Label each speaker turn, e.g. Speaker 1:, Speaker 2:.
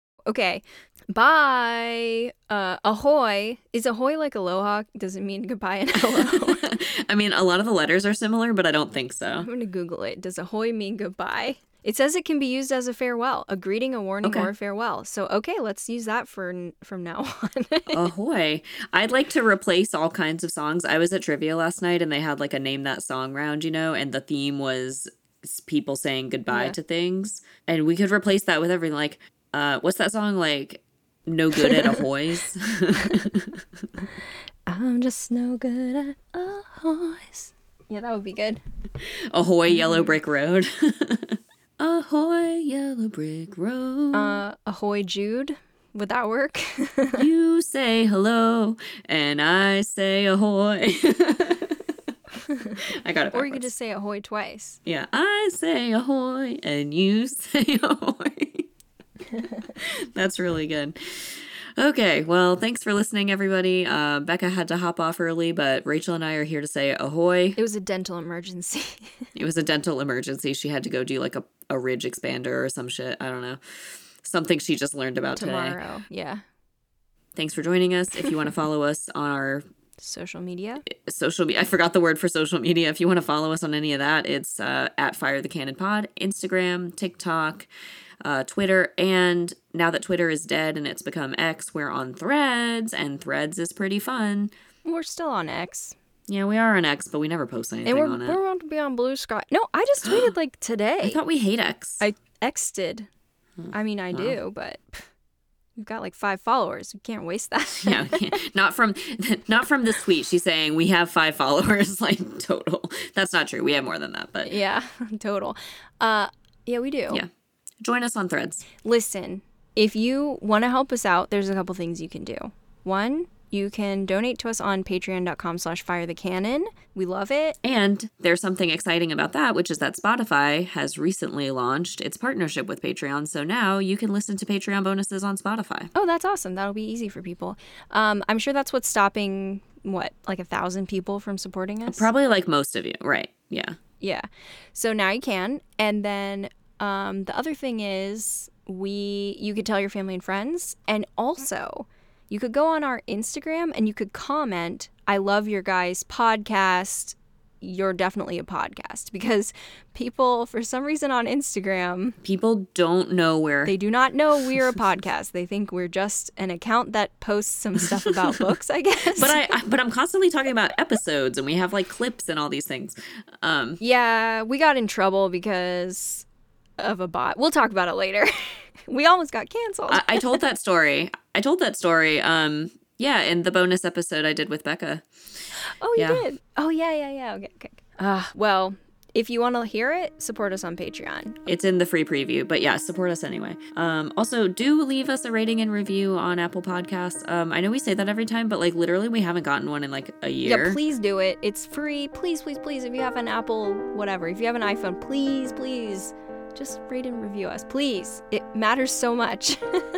Speaker 1: okay. Bye. Uh ahoy. Is ahoy like aloha? Does it mean goodbye and hello?
Speaker 2: I mean, a lot of the letters are similar, but I don't think so.
Speaker 1: I'm going to google it. Does ahoy mean goodbye? It says it can be used as a farewell, a greeting, a warning,
Speaker 2: Okay.
Speaker 1: or a farewell. So okay, let's use that for n- from now on.
Speaker 2: Ahoy. I'd like to replace all kinds of songs. I was at trivia last night and they had like a name that song round, you know, and the theme was s- people saying goodbye
Speaker 1: Yeah.
Speaker 2: to things. And we could replace that with everything like uh what's that song like no good at ahoy's?
Speaker 1: I'm just no good at a horse. Yeah, that would be good.
Speaker 2: Ahoy Yellow Brick Road. Ahoy Yellow Brick Road.
Speaker 1: Uh, ahoy, Jude. Would that work?
Speaker 2: you say hello and I say ahoy. I got it.
Speaker 1: or
Speaker 2: backwards.
Speaker 1: you could just say ahoy twice.
Speaker 2: Yeah, I say ahoy and you say ahoy. That's really good. Okay, well, thanks for listening, everybody. Uh, Becca had to hop off early, but Rachel and I are here to say ahoy.
Speaker 1: It was a dental emergency.
Speaker 2: It was a dental emergency. She had to go do like a, a ridge expander or some shit. I don't know. Something she just learned about today.
Speaker 1: Tomorrow. Yeah.
Speaker 2: Thanks for joining us. If you want to follow us on our
Speaker 1: Social media.
Speaker 2: social media. I forgot the word for social media. If you want to follow us on any of that, it's uh, at Fire the Cannon Pod, Instagram, TikTok, uh, Twitter, and now that Twitter is dead and it's become X, we're on Threads, and Threads is pretty fun.
Speaker 1: We're still on X.
Speaker 2: Yeah, we are on X, but we never post anything
Speaker 1: And we're,
Speaker 2: on
Speaker 1: we're
Speaker 2: it.
Speaker 1: about to be on Blue Sky. No, I just tweeted like
Speaker 2: I
Speaker 1: today.
Speaker 2: thought we hate X.
Speaker 1: I X'ted. I mean, I do, but pff, we've got like five followers. We can't waste that.
Speaker 2: yeah, we can't- not from not from this tweet. She's saying we have five followers, like total. That's not true. We have more than that, but
Speaker 1: yeah, total. Uh, yeah, we do.
Speaker 2: yeah. Join us on Threads.
Speaker 1: Listen, if you want to help us out, there's a couple things you can do. One, you can donate to us on patreon.com slash fire the cannon. We love it.
Speaker 2: And there's something exciting about that, which is that Spotify has recently launched its partnership with Patreon. So now you can listen to Patreon bonuses on Spotify.
Speaker 1: Oh, that's awesome. That'll be easy for people. Um, I'm sure that's what's stopping what, like a thousand people from supporting us?
Speaker 2: Probably like most of you. Right. Yeah.
Speaker 1: Yeah. So now you can. And then um, the other thing is we you could tell your family and friends and also you could go on our Instagram and you could comment I love your guys podcast you're definitely a podcast because people, for some reason on Instagram,
Speaker 2: People don't know where
Speaker 1: they do not know we're a podcast. They think we're just an account that posts some stuff about books, I guess.
Speaker 2: but I, I but I'm constantly talking about episodes and we have like clips and all these things. Um
Speaker 1: yeah, we got in trouble because of a bot. We'll talk about it later. we almost got canceled.
Speaker 2: I, I told that story. I told that story um yeah, in the bonus episode I did with Becca.
Speaker 1: oh, you
Speaker 2: yeah. Ah,
Speaker 1: did. Oh, yeah, yeah, yeah. Okay, okay. Uh, well, if you want to hear it, support us on Patreon.
Speaker 2: It's in the free preview, but yeah, support us anyway. Um, also, do leave us a rating and review on Apple Podcasts. Um, I know we say that every time, but like literally, we haven't gotten one in like a year.
Speaker 1: Yeah, please do it. It's free. Please, please, please. If you have an Apple, whatever, if you have an iPhone, please, please, just rate and review us. Please. It matters so much.